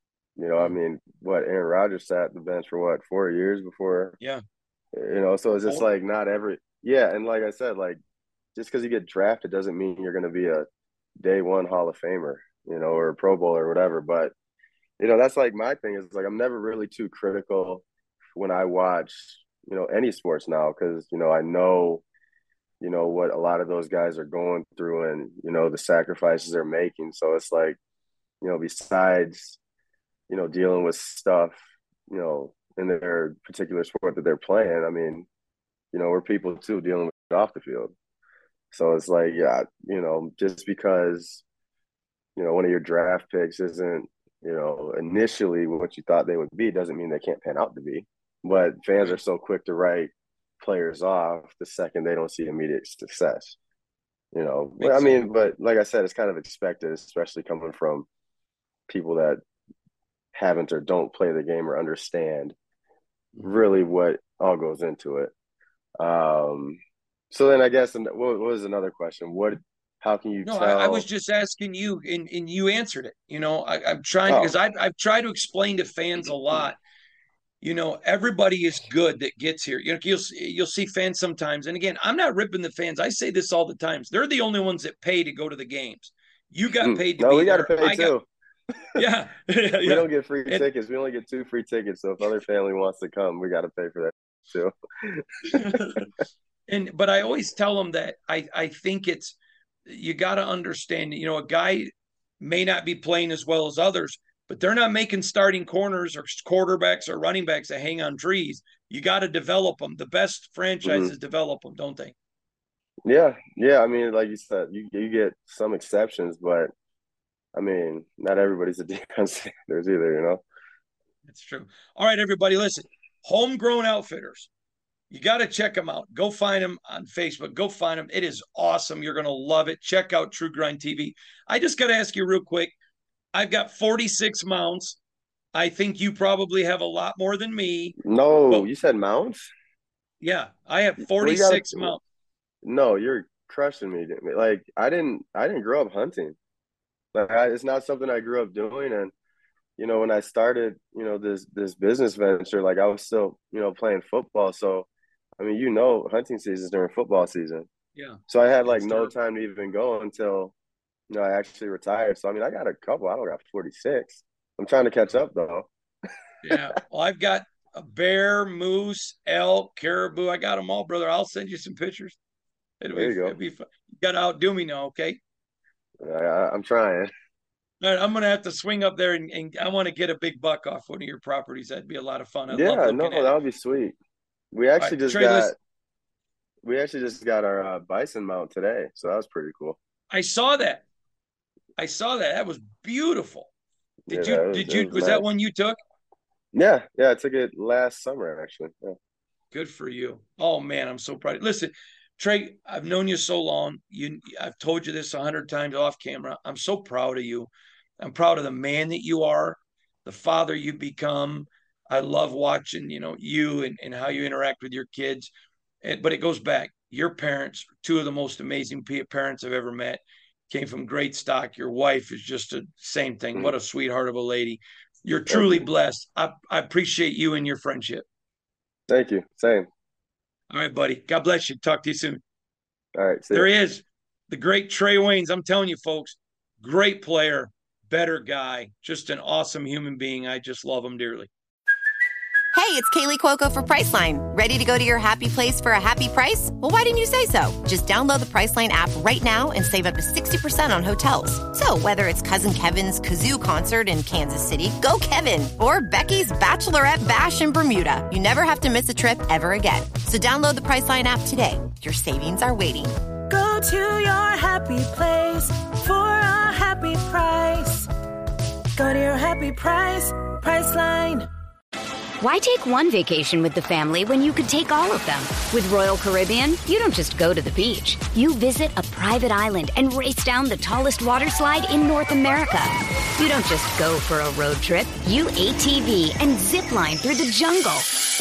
you know, I mean, what Aaron Rodgers sat the bench for what four years before? Yeah. You know, so it's just like not every yeah, and like I said, like just because you get drafted doesn't mean you're going to be a day one Hall of Famer, you know, or a Pro Bowl or whatever. But you know, that's like my thing is like I'm never really too critical when I watch you know any sports now because you know I know you know what a lot of those guys are going through and you know the sacrifices they're making. So it's like you know besides you know, dealing with stuff, you know, in their particular sport that they're playing. I mean, you know, we're people too dealing with it off the field. So it's like, yeah, you know, just because, you know, one of your draft picks isn't, you know, initially what you thought they would be doesn't mean they can't pan out to be. But fans are so quick to write players off the second they don't see immediate success. You know, I mean, but like I said, it's kind of expected, especially coming from people that haven't or don't play the game or understand really what all goes into it. Um, so then I guess what, was another question? What how can you no, tell? I, I, was just asking you, and, and you answered it. You know, I, am trying because oh. I've I've tried to explain to fans a lot. You know, everybody is good that gets here. You know, you'll you'll see fans sometimes, and again, I'm not ripping the fans. I say this all the times. They're the only ones that pay to go to the games. You got mm. paid to no, be we got to pay I too. Got, yeah. yeah. we don't get free and, tickets. We only get two free tickets. So if other family wants to come, we got to pay for that too. and but I always tell them that I I think it's you got to understand. You know, a guy may not be playing as well as others, but they're not making starting corners or quarterbacks or running backs that hang on trees. You got to develop them. The best franchises mm-hmm. develop them, don't they? Yeah, yeah. I mean, like you said, you you get some exceptions, but I mean, not everybody's a Deion Sanders either, you know. That's true. All right, everybody, listen. Homegrown Outfitters. You got to check them out. Go find them on Facebook. Go find them. It is awesome. You're going to love it. Check out True Grind TV. I just got to ask you real quick. I've got 46 mounts. I think you probably have a lot more than me. No, but, you said mounts? Yeah, I have 46 gotta, mounts. No, you're crushing me. Like I didn't I didn't grow up hunting. Like I, it's not something I grew up doing and you know when I started, you know, this this business venture like I was still, you know, playing football so I mean, you know, hunting season is during football season. Yeah. So I had like no time to even go until know I actually retired. So I mean, I got a couple. I don't got 46. I'm trying to catch up though. yeah. Well, I've got a bear, moose, elk, caribou. I got them all, brother. I'll send you some pictures. It'll there be, you go. Be fun. You got to outdo me now, okay? I, I'm trying. All right, I'm gonna have to swing up there and, and I want to get a big buck off one of your properties. That'd be a lot of fun. I yeah, no, that would be sweet. We actually right, just Trae, got we actually just got our uh, bison mount today, so that was pretty cool. I saw that. I saw that. That was beautiful. Did yeah, you? Was, did you? Was, was nice. that one you took? Yeah, yeah, I took it last summer actually. Yeah. Good for you. Oh man, I'm so proud. Listen, Trae, I've known you so long. You, I've told you this a hundred times off camera. I'm so proud of you. I'm proud of the man that you are, the father you've become. I love watching, you know, you and, and how you interact with your kids. And, but it goes back. Your parents, two of the most amazing parents I've ever met, came from great stock. Your wife is just a same thing. Mm-hmm. What a sweetheart of a lady. You're truly blessed. I, I appreciate you and your friendship. Thank you. Same. All right, buddy. God bless you. Talk to you soon. All right. There he is, the great Trae Waynes. I'm telling you, folks, great player, better guy, just an awesome human being. I just love him dearly. Hey, it's Kaley Cuoco for Priceline. Ready to go to your happy place for a happy price? Well, why didn't you say so? Just download the Priceline app right now and save up to 60% on hotels. So, whether it's Cousin Kevin's Kazoo concert in Kansas City, go Kevin, or Becky's Bachelorette Bash in Bermuda, you never have to miss a trip ever again. So, download the Priceline app today. Your savings are waiting. Go to your happy place for a happy price. Go to your happy price, Priceline. Why take one vacation with the family when you could take all of them? With Royal Caribbean, you don't just go to the beach. You visit a private island and race down the tallest water slide in North America. You don't just go for a road trip. You ATV and zip line through the jungle.